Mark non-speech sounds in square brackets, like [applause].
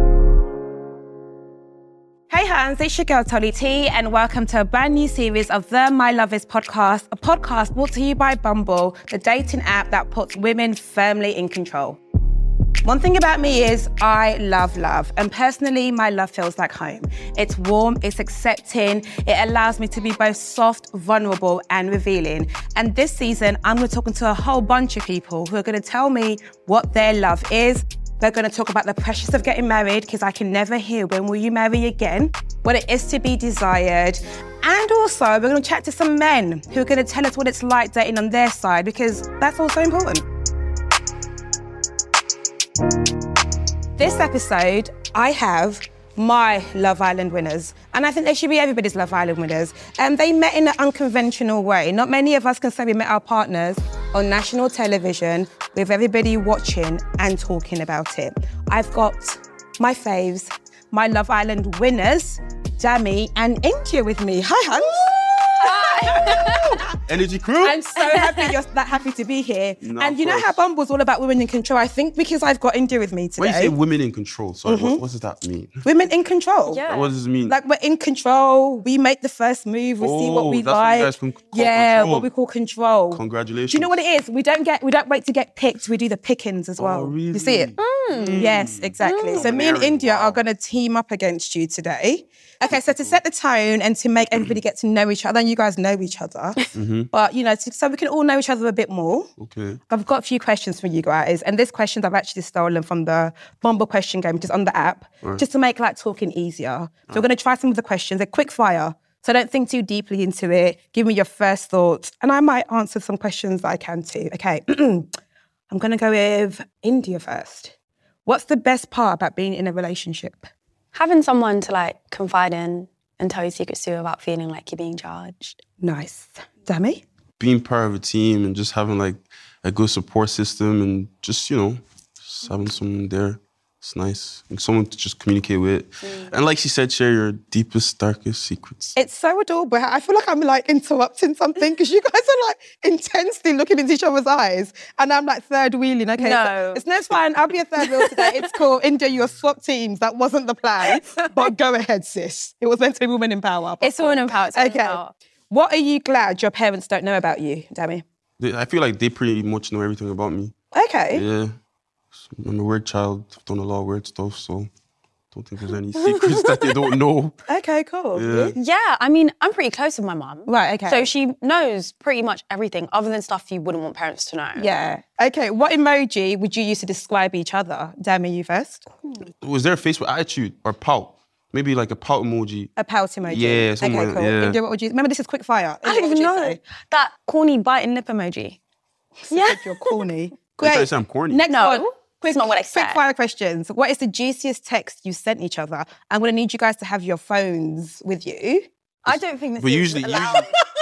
Hey hands, it's your girl Tolly T, and welcome to a brand new series of the My Lovers podcast, a podcast brought to you by Bumble, the dating app that puts women firmly in control. One thing about me is I love love, and personally, my love feels like home. It's warm, it's accepting, it allows me to be both soft, vulnerable, and revealing. And this season, I'm going to talking to a whole bunch of people who are going to tell me what their love is. They're going to talk about the pressures of getting married because I can never hear when will you marry again, what it is to be desired. And also, we're going to chat to some men who are going to tell us what it's like dating on their side because that's also important. This episode, I have my Love Island winners, and I think they should be everybody's Love Island winners. And they met in an unconventional way. Not many of us can say we met our partners on national television with everybody watching and talking about it. I've got my faves, my Love Island winners, Dami and India with me. Hi, Hans. Hi. Energy crew? I'm so happy you're that happy to be here. No, and of you know course. how Bumble's all about women in control. I think because I've got India with me when you say today. women in control, sorry, what, what does that [laughs] mean? Women in control. Yeah. What does it mean? Mm-hmm. Like we're in control. We make the first move. We see what Oh, we that's what you like. guys can call yeah, control. what we call control. Congratulations. Do you know what it is? We don't get. We don't wait to get picked. We do the pickings Oh, as well. You see it? Mm. Yes, Mm. exactly. So me and Mary, India are going to team up against you today. Okay, so to set the tone and to make everybody get to know each other, and you guys know each other, Mm-hmm. but you know, to, so we can all know each other a bit more. Okay. I've got a few questions for you guys, and these questions I've actually stolen from the Bumble question game, which is on the app, just to make like talking easier. So we're going to try some of the questions. They're quick fire, so don't think too deeply into it. Give me your first thoughts, and I might answer some questions that I can too. Okay, [clears throat] I'm going to go with India first. What's the best part about being in a relationship? Having someone to like confide in and tell your secrets to without feeling like you're being judged. Nice, Dami. Being part of a team and just having like a good support system and just, you know, just having someone there. It's nice. And someone to just communicate with. Mm. And like she said, share your deepest, darkest secrets. It's so adorable. I feel like I'm like interrupting something because you guys are like intensely looking into each other's eyes, and I'm like third wheeling. Okay, so No. it's no it's fine. I'll be a third wheel today. It's cool. India, you're swap teams. That wasn't the [laughs] plan, but go ahead, sis. It was meant to be women in power. but It's all in power. It's all in okay. power. What are you glad your parents don't know about you, Dami? They- I feel like they pretty much know everything about me. Okay. Yeah. I'm a weird child. I've done a lot of weird stuff, so don't think there's any [laughs] secrets that they don't know. Okay. Cool. Yeah. Yeah, I mean, I'm pretty close with my mum. Right, okay. So she knows pretty much everything other than stuff you wouldn't want parents to know. [laughs] Yeah. Okay. What emoji would you use to describe each other? Dami, you first. Was there a face with attitude or pout? Maybe like a pout emoji. A pout emoji. Yeah, Okay. something like- Cool. yeah. India, what would you? Remember, this is quick fire. I don't even know. That corny biting lip emoji. [laughs] Yeah. You're [laughs] corny. thought you Great. said I'm corny. Next No, one. that's not what I said. Quick fire questions. What is the juiciest text you sent each other? I'm going to need you guys to have your phones with you. I don't think this But is usually, usually allowed.